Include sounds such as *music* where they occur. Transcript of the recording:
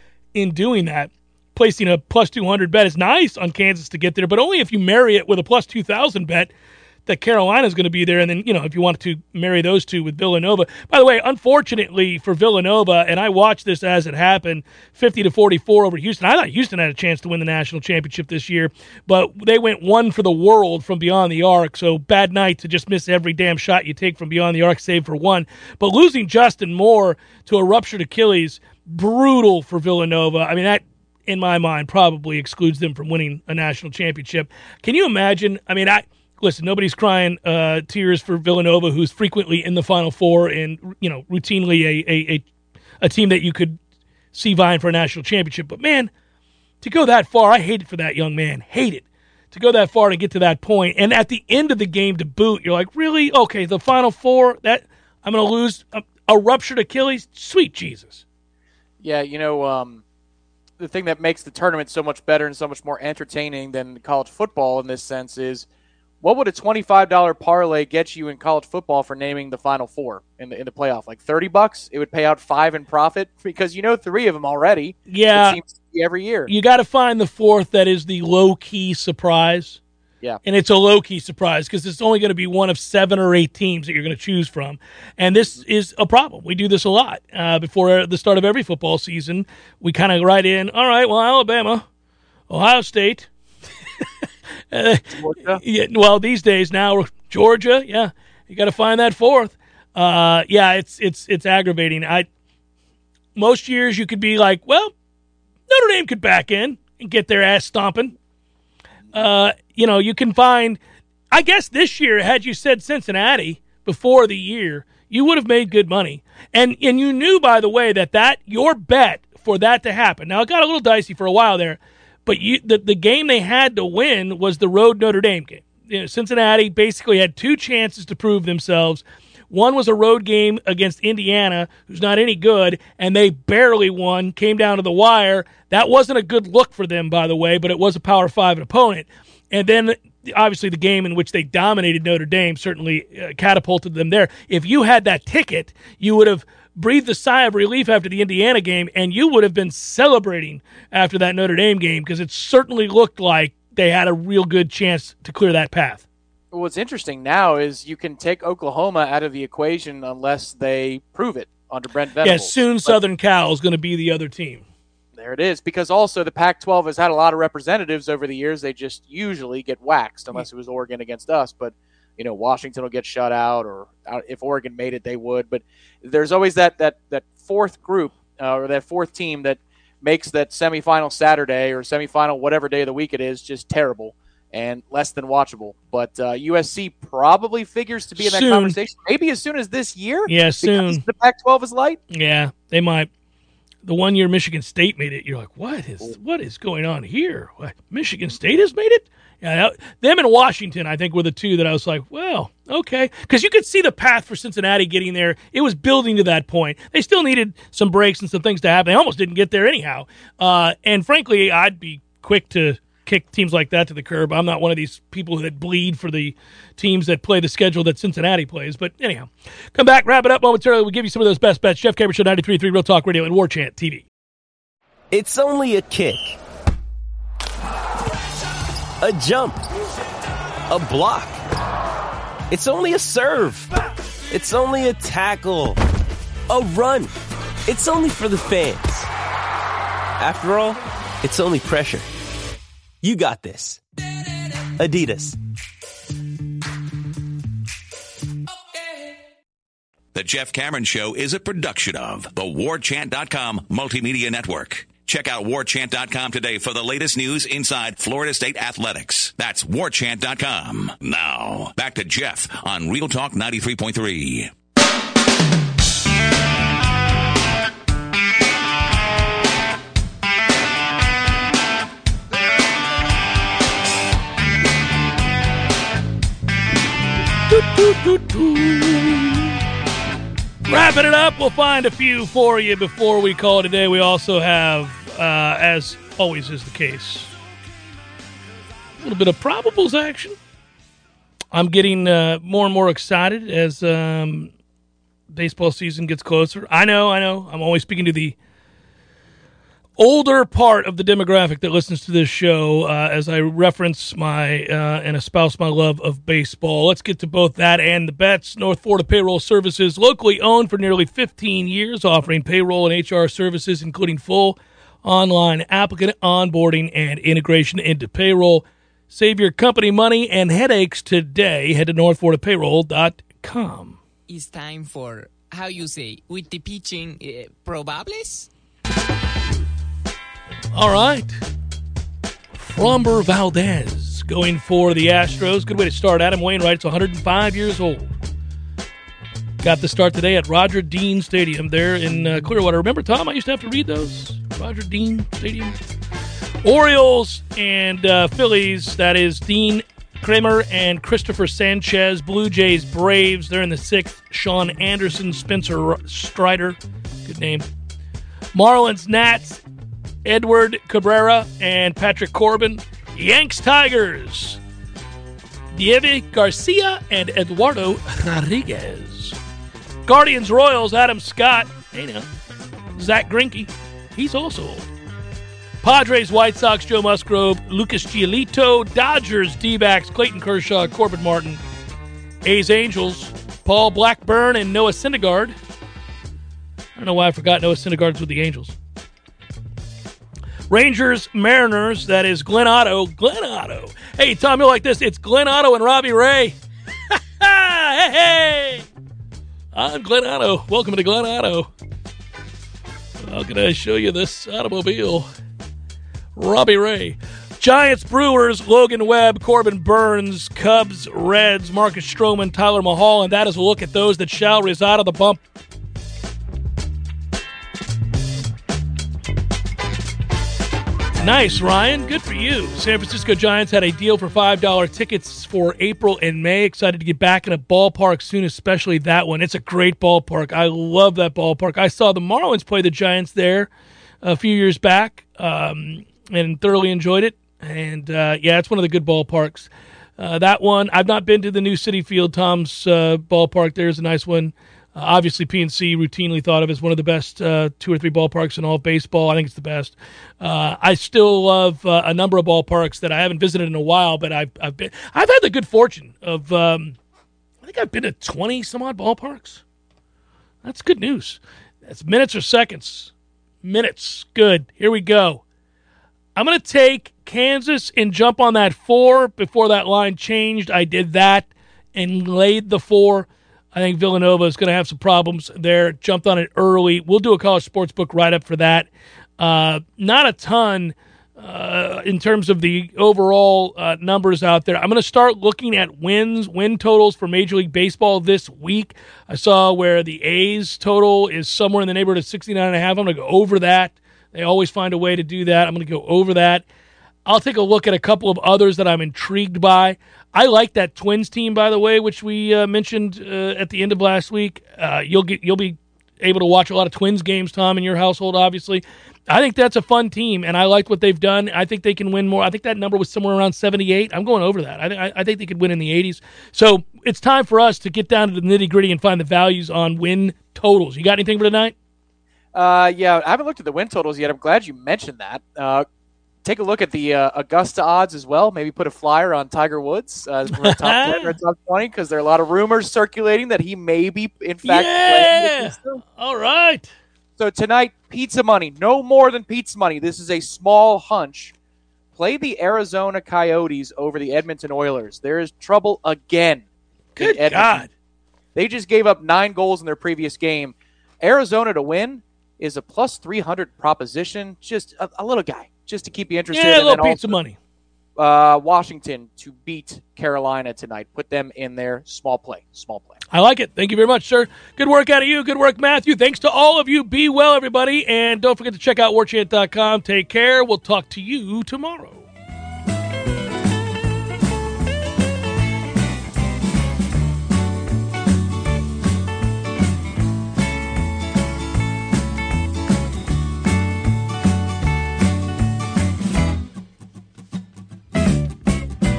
in doing that. Placing a plus 200 bet is nice on Kansas to get there, but only if you marry it with a plus 2,000 bet that Carolina is going to be there. And then, you know, if you wanted to marry those two with Villanova. By the way, unfortunately for Villanova, and I watched this as it happened 50 to 44 over Houston. I thought Houston had a chance to win the national championship this year, but they went one for the world from beyond the arc. So bad night to just miss every damn shot you take from beyond the arc, save for one. But losing Justin Moore to a ruptured Achilles, brutal for Villanova. I mean, that in my mind probably excludes them from winning a national championship. Can you imagine? I mean, I listen, nobody's crying uh, tears for Villanova, who's frequently in the Final Four and you know routinely a, a, a a team that you could see vying for a national championship. But man, to go that far, I hate it for that young man. Hate it to go that far to get to that point, and at the end of the game to boot, you're like, really? Okay, the Final Four. That I'm going to lose a, a, ruptured Achilles. Sweet Jesus. Yeah, you know. Um the thing that makes the tournament so much better and so much more entertaining than college football in this sense is what would a $25 parlay get you in college football for naming the final four in the in the playoff? Like 30 bucks? It would pay out 5 in profit? *laughs* Because you know 3 of them already. Yeah. Every year. You got to find the fourth that is the low key surprise. Yeah. And it's a low key surprise because it's only going to be one of 7 or 8 teams that you're going to choose from. And this is a problem. We do this a lot uh, before the start of every football season. We kind of write in all right well Alabama Ohio State. Yeah, well, these days now, Georgia. Yeah, you got to find that fourth. Uh, yeah, it's it's it's aggravating. I most years you could be like, well, Notre Dame could back in and get their ass stomping. Uh, you know, you can find. I guess this year, had you said Cincinnati before the year, you would have made good money. And and you knew, by the way, that that your bet for that to happen. Now it got a little dicey for a while there, but you the, the game they had to win was the road Notre Dame game. You know, Cincinnati basically had two chances to prove themselves. One was a road game against Indiana, who's not any good, and they barely won, came down to the wire. That wasn't a good look for them, by the way, but it was a Power Five opponent. And then obviously the game in which they dominated Notre Dame certainly uh, catapulted them there. If you had that ticket, you would have breathed a sigh of relief after the Indiana game, and you would have been celebrating after that Notre Dame game because it certainly looked like they had a real good chance to clear that path. What's interesting now is you can take Oklahoma out of the equation unless they prove it under Brent Venables. Yeah, soon Southern Cal is going to be the other team. there it is. Because also the Pac-12 has had a lot of representatives over the years. They just usually get waxed unless mm. it was Oregon against us. But you know, Washington will get shut out, or uh, if Oregon made it, they would. But there's always that that that fourth group uh, or that fourth team that makes that semifinal Saturday or semifinal whatever day of the week it is just terrible and less than watchable. But uh, USC probably figures to be in that Soon. conversation, maybe as soon as this year. Yeah, because soon. The Pac-12 is light. Yeah, they might. The one year Michigan State made it, you're like, what is what is going on here? What Michigan State has made it? Yeah, them and Washington, I think, were the two that I was like, well, okay, because you could see the path for Cincinnati getting there. It was building to that point. They still needed some breaks and some things to happen. They almost didn't get there anyhow. Uh, and frankly, I'd be quick to kick teams like that to the curb. I'm not one of these people that bleed for the teams that play the schedule that Cincinnati plays. But anyhow, come back, wrap it up momentarily. We'll give you some of those best bets. Jeff Cameron Show 93.3 Real Talk Radio and War Chant TV. It's only a kick, a jump, a block. It's only a serve. It's only a tackle, a run. It's only for the fans. After all, it's only pressure. You got this. Adidas. The Jeff Cameron Show is a production of the WarChant.com Multimedia Network. Check out WarChant.com today for the latest news inside Florida State athletics. That's WarChant.com. Now, back to Jeff on Real Talk 93.3. Wrapping it up, we'll find a few for you before we call today. We also have, uh, as always is the case, a little bit of probables action. I'm getting uh, more and more excited as um, baseball season gets closer. I know, I know. I'm always speaking to the older part of the demographic that listens to this show uh, as I reference my uh, and espouse my love of baseball. Let's get to both that and the bets. North Florida Payroll Services, locally owned for nearly 15 years, offering payroll and HR services, including full online applicant onboarding and integration into payroll. Save your company money and headaches today. Head to northfloridapayroll.com. it's time for how you say with the pitching uh, probables All right. Framber Valdez going for the Astros. Good way to start. Adam Wainwright's 105 years old. Got the start today at Roger Dean Stadium there in uh, Clearwater. Remember, Tom, I used to have to read those? Roger Dean Stadium. Orioles and uh, Phillies. That is Dean Kremer and Christopher Sanchez. Blue Jays, Braves. They're in the sixth. Sean Anderson, Spencer Strider. Good name. Marlins, Nats, Edward Cabrera and Patrick Corbin. Yanks Tigers. Diego Garcia and Eduardo Rodriguez. Guardians Royals, Adam Scott. Hey now. Zack Greinke. He's also old. Padres, White Sox, Joe Musgrove, Lucas Giolito, Dodgers, D-backs, Clayton Kershaw, Corbin Martin, A's Angels, Paul Blackburn, and Noah Syndergaard. I don't know why I forgot Noah Syndergaard's with the Angels. Rangers, Mariners. That is Glenn Otto. Glenn Otto. Hey, Tom, you like this? It's Glenn Otto and Robbie Ray. *laughs* hey, hey. I'm Glenn Otto. Welcome to Glenn Otto. How can I show you this automobile? Robbie Ray. Giants, Brewers, Logan Webb, Corbin Burnes, Cubs, Reds, Marcus Stroman, Tyler Mahle, and that is a look at those that shall reside on the bump. Nice, Ryan. Good for you. San Francisco Giants had a deal for $5 tickets for April and May. Excited to get back in a ballpark soon, especially that one. It's a great ballpark. I love that ballpark. I saw the Marlins play the Giants there a few years back um, and thoroughly enjoyed it. And uh, yeah, it's one of the good ballparks. Uh, that one, I've not been to the new Citi Field. Tom's uh, ballpark there's a nice one. Uh, obviously, PNC routinely thought of as one of the best uh, two or three ballparks in all of baseball. I think it's the best. Uh, I still love a number of ballparks that I haven't visited in a while, but I've, I've been. I've had the good fortune of. Um, I think I've been to twenty some odd ballparks. That's good news. That's minutes or seconds. Minutes. Good. Here we go. I'm going to take Kansas and jump on that four before that line changed. I did that and laid the four. I think Villanova is going to have some problems there. Jumped on it early. We'll do a college sports book write up for that. Uh, not a ton uh, in terms of the overall uh, numbers out there. I'm going to start looking at wins, win totals for Major League Baseball this week. I saw where the A's total is somewhere in the neighborhood of 69 and a half. I'm going to go over that. They always find a way to do that. I'm going to go over that. I'll take a look at a couple of others that I'm intrigued by. I like that Twins team, by the way, which we uh, mentioned uh, at the end of last week. Uh, you'll get you'll be able to watch a lot of Twins games, Tom, in your household, obviously. I think that's a fun team, and I like what they've done. I think they can win more. I think that number was somewhere around 78. I'm going over that. I, I think they could win in the 80s. So it's time for us to get down to the nitty gritty and find the values on win totals. You got anything for tonight? Uh, yeah, I haven't looked at the win totals yet. I'm glad you mentioned that. Uh, take a look at the uh, Augusta odds as well. Maybe put a flyer on Tiger Woods uh, top, *laughs* 10 or top 20 because there are a lot of rumors circulating that he may be, in fact, yeah! All right. So tonight, pizza money. No more than pizza money. This is a small hunch. Play the Arizona Coyotes over the Edmonton Oilers. There is trouble again. Good God. They just gave up nine goals in their previous game. Arizona to win is a plus 300 proposition. Just a, a little guy just to keep you interested. Yeah, a little pizza also, money. Uh, Washington to beat Carolina tonight. Put them in there. Small play. Small play. I like it. Thank you very much, sir. Good work out of you. Good work, Matthew. Thanks to all of you. Be well, everybody. And don't forget to check out warchant.com. Take care. We'll talk to you tomorrow.